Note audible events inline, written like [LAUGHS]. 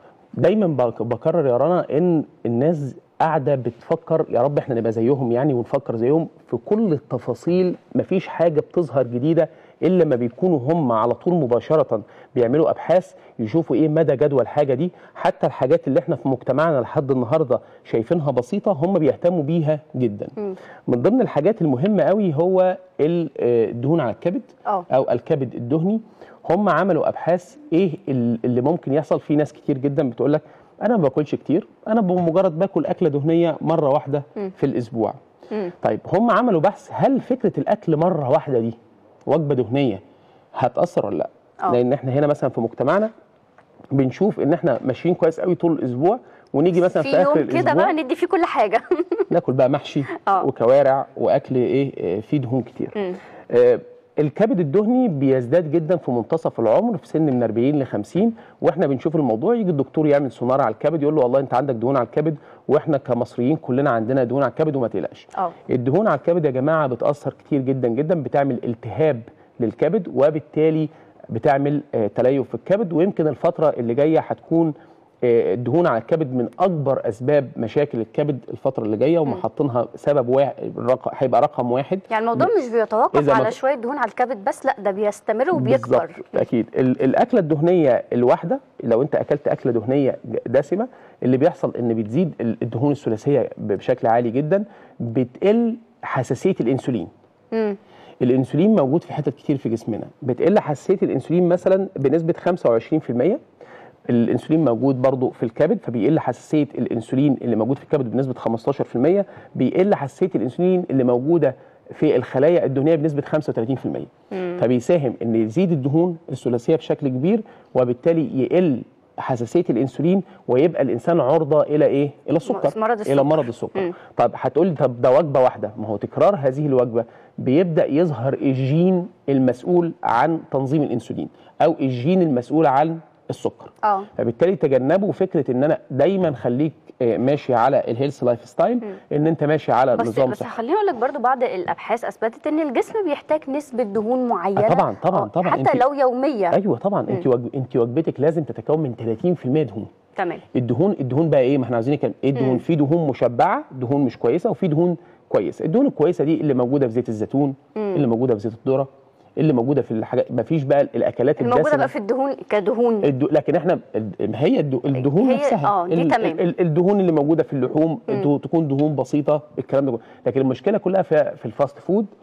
دايما بك- بكرر يا رنا إن الناس قاعدة بتفكر يا رب إحنا نبقى زيهم يعني ونفكر زيهم في كل التفاصيل. مفيش حاجة بتظهر جديدة. إلا لما بيكونوا هم على طول مباشرة بيعملوا أبحاث يشوفوا إيه مدى جدوى الحاجة دي. حتى الحاجات اللي إحنا في مجتمعنا لحد النهارده شايفينها بسيطة هم بيهتموا بيها جدا. مم. من ضمن الحاجات المهمة قوي هو آه، الدهون على الكبد آه. أو الكبد الدهني. هم عملوا أبحاث إيه ال- اللي ممكن يحصل. في ناس كتير جدا بتقول لك أنا ما باكلش كتير. أنا بمجرد باكل أكلة دهنية مرة واحدة مم. في الأسبوع. مم. طيب هم عملوا بحث هل فكرة الأكل مرة واحدة دي وجبة دهنية. هتأثر ولا لأ؟ آه. لأن إحنا هنا مثلا في مجتمعنا بنشوف إن إحنا ماشيين كويس قوي طول الأسبوع ونيجي مثلا في في, آخر يوم كده الأسبوع بقى ندي فيه كل حاجة. [LAUGHS] ناكل بقى محشي آه. وكوارع وأكل إيه آه، فيه دهون كتير. آه، الكبد الدهني بيزداد جدا في منتصف العمر في سن من 40 ل 50 وإحنا بنشوف الموضوع يجي الدكتور يعمل سونار على الكبد يقول له والله أنت عندك دهون على الكبد وإحنا كمصريين كلنا عندنا دهون على الكبد وما تقلقش. آه. الدهون على الكبد يا جماعة بتأثر كتير جدا جدا بتعمل التهاب للكبد وبالتالي بتعمل آه، تليف في الكبد ويمكن الفترة اللي جاية هتكون الدهون على الكبد من أكبر أسباب مشاكل الكبد الفترة اللي جاية. حاطينها سبب واحد رق- هيبقى رقم واحد. يعني الموضوع مش بيتوقف على شوية دهون على الكبد بس لأ ده بيستمر وبيكبر. بالظبط أكيد. ال- الأكلة الدهنية الواحدة لو أنت أكلت أكلة دهنية دسمة اللي بيحصل إن بتزيد ال- الدهون الثلاثية بشكل عالي جدا بتقل حساسية الإنسولين. مم. الإنسولين موجود في حتت كتير في جسمنا. بتقل حساسية الإنسولين مثلا بنسبة 25% الانسولين موجود برضو في الكبد فبيقل حساسية الانسولين اللي موجود في الكبد بنسبة 15% بيقل حساسية الانسولين اللي موجودة في الخلايا الدهنية بنسبة 35% مم. فبيساهم إن يزيد الدهون الثلاثية بشكل كبير وبالتالي يقل حساسية الانسولين ويبقى الإنسان عرضة إلى إيه؟ إلى السكر مرض إلى السكر. مرض السكر مم. طب هتقول طب ده وجبة واحدة ما هو تكرار هذه الوجبة بيبدأ يظهر الجين المسؤول عن تنظيم الإنسولين أو الجين المسؤول عن السكر. آه. فبالتالي تجنبوا فكرة إن أنا دايما خليك آه، ماشي على الهيلث لايف ستايل إن أنت ماشي على بس نظام بس صحي. خليني أقول لك برضو بعض الأبحاث أثبتت إن الجسم بيحتاج نسبة دهون معينة. آه طبعا طبعا آه، طبعا. حتى أنت لو يومية. أيوه طبعا. أنت وج... أنت وجبتك لازم تتكون من 30% دهون. تمام. الدهون الدهون بقى إيه؟ ما إحنا عاوزين نتكلم. إيه مم. الدهون في دهون مشبعة دهون مش كويسة وفي دهون كويسة. الدهون الكويسة دي اللي موجودة في زيت الزيتون مم. اللي موجودة في زيت الذرة. اللي موجودة في الحاجات ما فيش بقى الأكلات الموجوده الدسمه بقى في الدهون كدهون الد... لكن إحنا ما هي الد... الدهون هي- نفسها آه، دي تمام. ال- الدهون اللي موجودة في اللحوم. الدهون- تكون دهون بسيطة الكلام ده. لكن المشكلة كلها في, في الفاست فود.